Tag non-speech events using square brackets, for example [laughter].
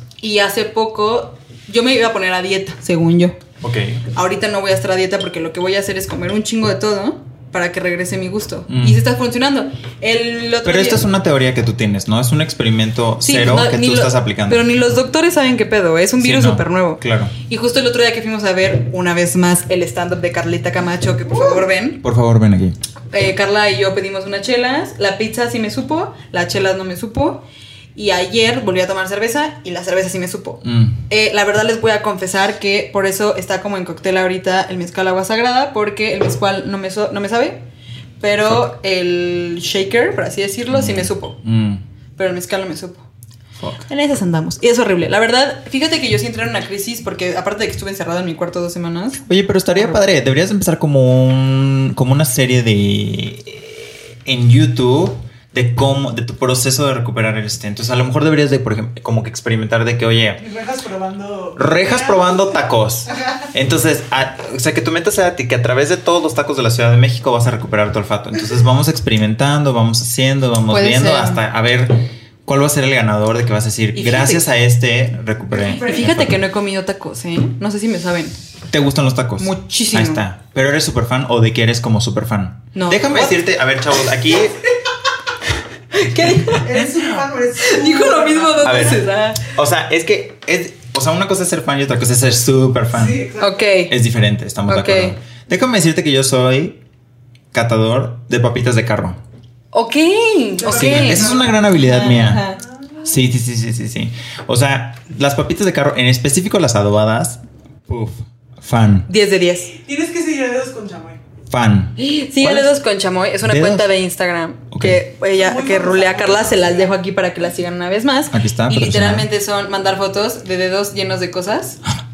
Y hace poco yo me iba a poner a dieta, según yo. Ok. Ahorita no voy a estar a dieta porque lo que voy a hacer es comer un chingo de todo para que regrese mi gusto. Mm. Y se está funcionando. El otro Pero día- esto es una teoría que tú tienes, ¿no? Es un experimento Sí, cero no, que ni tú lo- estás aplicando. Pero ni los doctores saben qué pedo. Es un Sí, virus no, súper nuevo. Claro. Y justo el otro día que fuimos a ver una vez más el stand-up de Carlita Camacho, que por favor ven, Por favor, ven aquí. eh, Carla y yo pedimos unas chelas, la pizza sí me supo, las chelas no me supo, y ayer volví a tomar cerveza y la cerveza sí me supo. Mm. Eh, la verdad les voy a confesar que por eso está como en cóctel ahorita el mezcal agua sagrada, porque el mezcal no me, so- no me sabe, pero el shaker, por así decirlo, sí me supo, Mm. pero el mezcal no me supo. Fuck. En esas andamos. Y es horrible. La verdad, fíjate que yo sí entré en una crisis porque aparte de que estuve encerrada en mi cuarto dos semanas. Oye, pero estaría padre. Deberías empezar como un, como una serie de en YouTube de cómo, de tu proceso de recuperar el este. Entonces, a lo mejor deberías de, por ejemplo, como que experimentar de que, oye, Mis rejas probando. rejas probando tacos. Entonces, a- o sea, que tu meta sea ti- que a través de todos los tacos de la Ciudad de México vas a recuperar tu olfato. Entonces, vamos experimentando, vamos haciendo, vamos Puede viendo ser. hasta a ver cuál va a ser el ganador de que vas a decir, Y fíjate- gracias a este recuperé. Pero fíjate que no he comido tacos, ¿eh? No sé si me saben. ¿Te gustan los tacos? Muchísimo. Ahí está. ¿Pero eres súper fan o de que eres como súper fan? No. Déjame What? decirte, a ver, chavos, aquí. [laughs] ¿Qué dijo? [laughs] Eres un fan, eres. [laughs] Dijo lo mismo dos A ver. veces. ah. O sea, es que. Es, o sea, una cosa es ser fan y otra cosa es ser súper fan. Sí, exacto. Ok. Es diferente, estamos Ok. de acuerdo. Déjame decirte que yo soy catador de papitas de carro. Ok. Ok. Sí, esa es una gran habilidad mía. Ajá. Sí, sí, sí, sí, sí, sí. O sea, las papitas de carro, en específico las adobadas, puf, fan, 10 de 10. Tienes que seguir a dedos con chamoy. fan. Síguele dos con Chamoy. Es una ¿Dedos? cuenta de Instagram Ok. que ella, Muy que buena. rulea Carla, se las dejo aquí para que las sigan una vez más. Aquí está, Y profesional. literalmente son mandar fotos de dedos llenos de cosas.